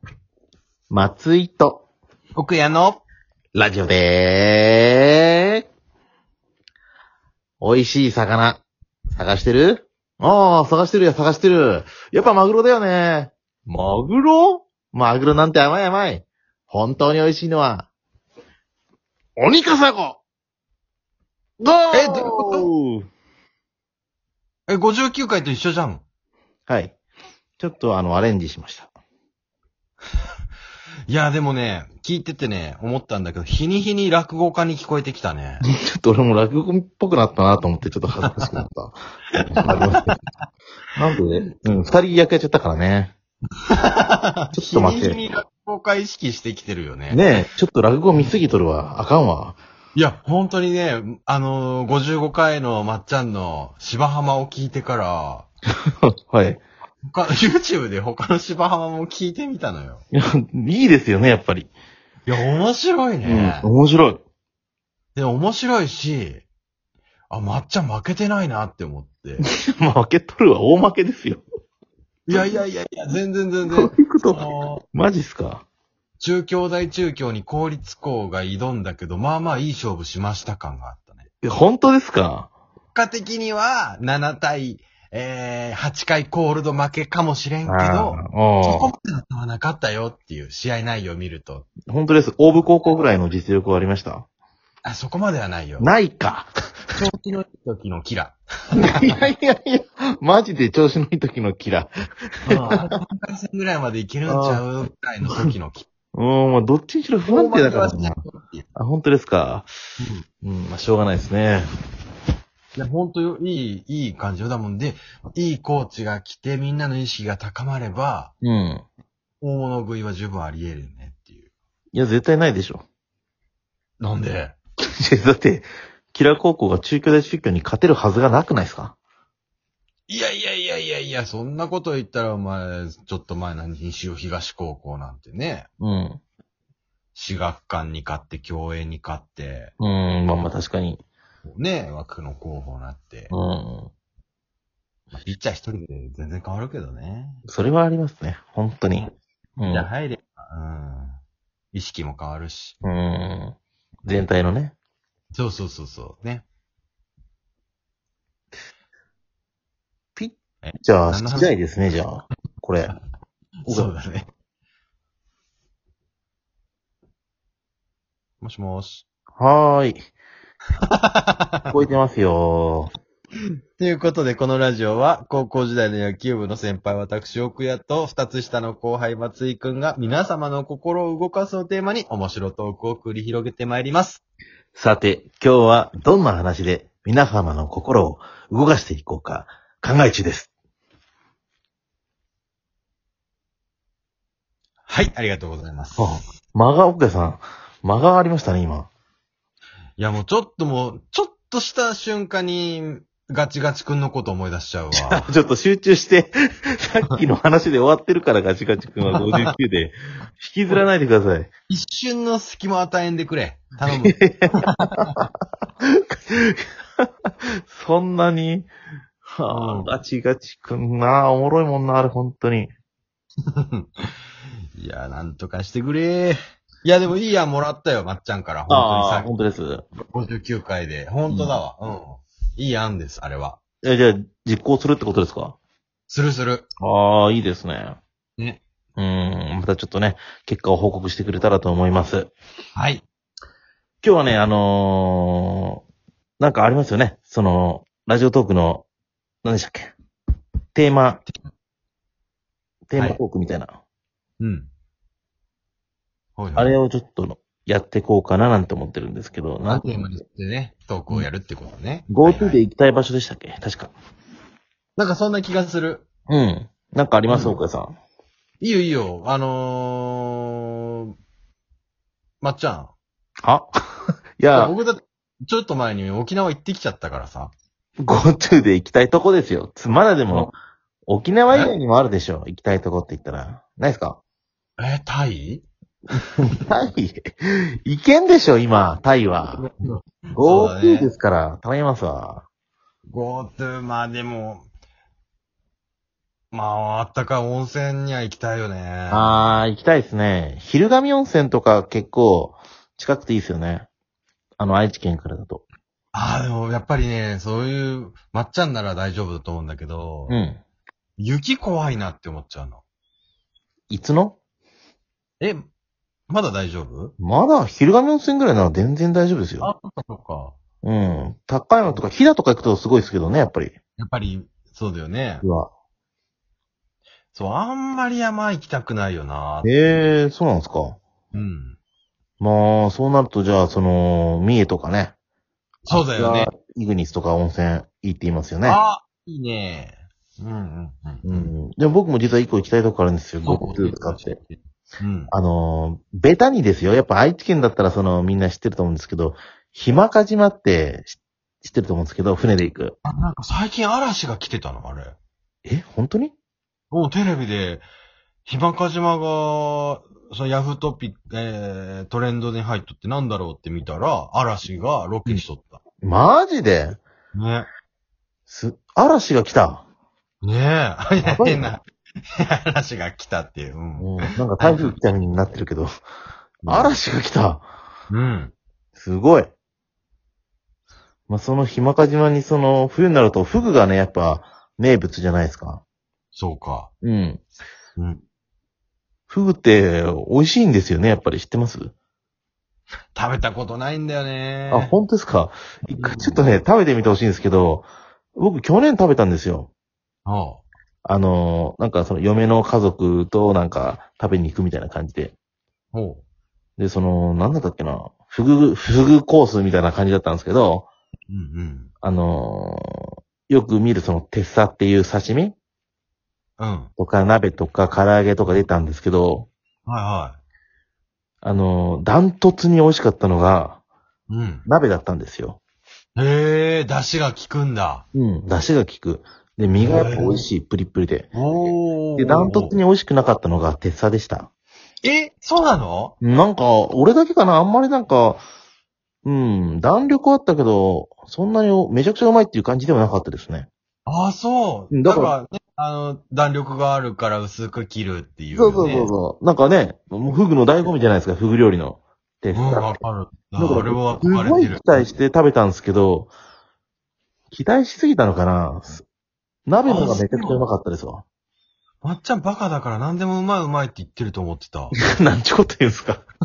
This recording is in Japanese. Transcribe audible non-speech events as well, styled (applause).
松井と、奥屋の、ラジオでー、美味しい魚、探してるああ、探してるや、探してる。やっぱマグロだよね。マグロマグロなんて甘い甘い。本当に美味しいのは、オニカサゴゴーえどういうこえ、59回と一緒じゃん。とはい。ちょっとあの、アレンジしました。いや、でもね、聞いててね、思ったんだけど、日に日に落語家に聞こえてきたね。ちょっと俺も落語っぽくなったなと思って、ちょっと恥ずかしくなった。 (laughs) なんでね、うん、二人役やっちゃったから (laughs) ね。ちょっ日とに待って日に落語家意識してきてるよね。ねえ、ちょっと落語見すぎとるわ。あかんわ。 (laughs) いや、本当にね、あのー、55回のまっちゃんの芝浜を聞いてから、はい。 (laughs) 他 (laughs) YouTube で他の芝浜も聞いてみたのよ。いやいいですよね、やっぱり。いや、面白いね。面白い。 (laughs) で、面白いし、あ、まっちゃん負けてないなって思って。まあ、負けとるわ。大負けですよ。いやいやいやいや、全然全ど然う。いう (laughs) こあとのーマジっすか中京大中京に公立校が挑んだけど、まあまあいい勝負しました感があったね。いや本当ですか結果的には7対、えー、8回コールド負けかもしれんけあど、ーそこあまでだったはなかったよっていう試合内容を見ると、ー。本当です。大部高校ぐらいの実力はありましたあ、そこまではないよ。ないか。調子のいい時のキラ。 (laughs) いやいやいや、マジで調子のいい時のキラ。 3回戦ぐらいまでいけるんちゃうぐらいの時のキラ。うーん、まあ、どっちにしろ不安定だから大負けはしなな。いよっていうあ、本当ですか。うん、まあ、しょうがないですね。いや、ほんとよ、いい、いい感じよ。だもんで、いいコーチが来てみんなの意識が高まれば、うん。大物食いは十分あり得るよねっていう。いや、絶対ないでしょ。 (laughs) なんでいやだって、キラー高校が中京大中京に勝てるはずがなくないですかいやいやいやいやいや、そんなこと言ったらお前、ちょっと前の西尾東高校なんてね、うん。私学館に勝って、共栄に勝って、うん、まあまあ確かに。ね、枠の候補になってう、ん。まあピッチャー一人で全然変わるけどね。それはありますね。本当に。うじゃあん。入れば、うん。意識も変わるし。うん。全体のね。そうそうそうそう、ね。じゃあ、あの次第ですね、じゃあ。これ。そうだね。もしもし。は (laughs) ーい。聞こえてますよ。ということで、このラジオは、高校時代の野球部の先輩、私、奥谷と、二つ下の後輩、松井くんが、皆様の心を動かすをテーマに、面白トークを繰り広げてまいります。さて、今日はどんな話で皆様の心を動かしていこうか考え中です。はい、ありがとうございます。あ (laughs) 間が、奥田さん、間がありましたね、今。いや、もうちょっともう、ちょっとした瞬間に、ガチガチくんのこと思い出しちゃうわ。 (laughs) ちょっと集中して、 (laughs) さっきの話で終わってるからガチガチ君 (laughs) は59で、引きずらないでください。一瞬の隙間を与えんでくれ。頼 (laughs) む。そんなに、はうあ、んガチガチ君なあ、おもろいもんな、あれ、本当に。いや、なんとかしてくれ。いや、でもいいやんもらったよ、まっちゃんから。ああ、本本当です。当にさ、59回で。本当だわ。うん。いい案です、あれは。え、じゃあ、実行するってことですかするする。ああ、いいですね。ね。うーん、またちょっとね、結果を報告してくれたらと思います。はい。今日はね、あのー、なんかありますよね。その、ラジオトークの、何でしたっけテーマ、テーマトークみたいな。うん。ほいほいあれをちょっとのやっていこうかななんて思ってるんですけど、なあんテーマにしてね、トークをやるってことね。 GoTo はいはでい行きたい場所でしたっけ確か。なんかそんな気がする。うん。なんかあります、うん岡井さん。いいよいいよ。あのー、まっちゃん。は (laughs) いや、僕だって、ちょっと前に沖縄行ってきちゃったからさ。 GoTo で行きたいとこですよ。つまらでも、沖縄以外にもあるでしょ。行きたいとこって言ったら。ないですかえー、タイタイ行けんでしょ、今、タイは。そうだね GoTo ですから、頼みますわ。 GoTo、まあでも、まあ、あったかい温泉には行きたいよね。あー、行きたいですね。昼神温泉とか結構近くていいですよね。あの、愛知県からだと。ああ、でもやっぱりね、そういう、まっちゃんなら大丈夫だと思うんだけど、うん。雪怖いなって思っちゃうの。いつのえ、まだ大丈夫まだ昼神温泉ぐらいなら全然大丈夫ですよ。あ、そっかそっか。うん。高山とか、飛騨とか行くとすごいですけどね、やっぱり。やっぱり、そうだよね。うわそう、あんまり山行きたくないよな。えー、そうなんですか。うん。まあ、そうなると、じゃあ、その、三重とかね。そうだよね。。イグニスとか温泉行っていますよね。あ、いいね。うんうんう。うんん。でも僕も実は一個行きたいとこあるんですよ。そう GoTo 使って。。うん。あのー、ベタにですよ。やっぱ愛知県だったらそのみんな知ってると思うんですけど、ひまか島ってし知ってると思うんですけど、船で行く。あなんか最近嵐が来てたのあれ。え本当にもうテレビで、ひまか島が、そのヤフートピック、えー、トレンドに入っとってなんだろうって見たら、嵐がロケしとった。マジでね。す、嵐が来た。ねえ。 (laughs) いやばい変な。嵐が来たっていう。うん。うん。なんか台風来たみたいになってるけど。嵐が来た。うん。すごい。まあ、そのひまか島にその、冬になるとフグがね、やっぱ名物じゃないですか。そうか。うん。うん。フグって美味しいんですよね、やっぱり知ってます食べたことないんだよね。あ、本当ですか一回ちょっとね、食べてみてほしいんですけど、僕去年食べたんですよ。ほあのー、なんかその嫁の家族となんか食べに行くみたいな感じで。う。ほで、その、なんだったっけな、フグ、フグコースみたいな感じだったんですけど、う。うんうん。あのー、よく見るその、テッサっていう刺身うん。はいとか鍋とか唐揚げとか出たんですけど、はあのー、ダントツに美味しかったのが、い。うん。鍋だったんですよ。へえ、出汁が効くんだ。うん。出汁が効く。で、身がやっぱ美味しい、プリプリで。おで、ダントツに美味しくなかったのがテッサでした。え、そうなのなんか、俺だけかなあんまりなんか、うん、弾力はあったけど、そんなにめちゃくちゃうまいっていう感じではなかったですね。ああ、そうう。んだだかかららね、あの、弾力があるから薄く切るっていう、ね。そうそうそうそう。なんかね、もうフグの醍醐味じゃないですか、フグ料理の。テッうん、サわって。かる。だから俺もす憧ごれいて期る。待して食べたんですけど、期待しすぎたのかな鍋の方がめちゃくちゃうまかったですわ。まっちゃんバカだから何でもうまいうまいって言ってると思っ (laughs) てた。 (laughs) なんちゅうこと言うんですか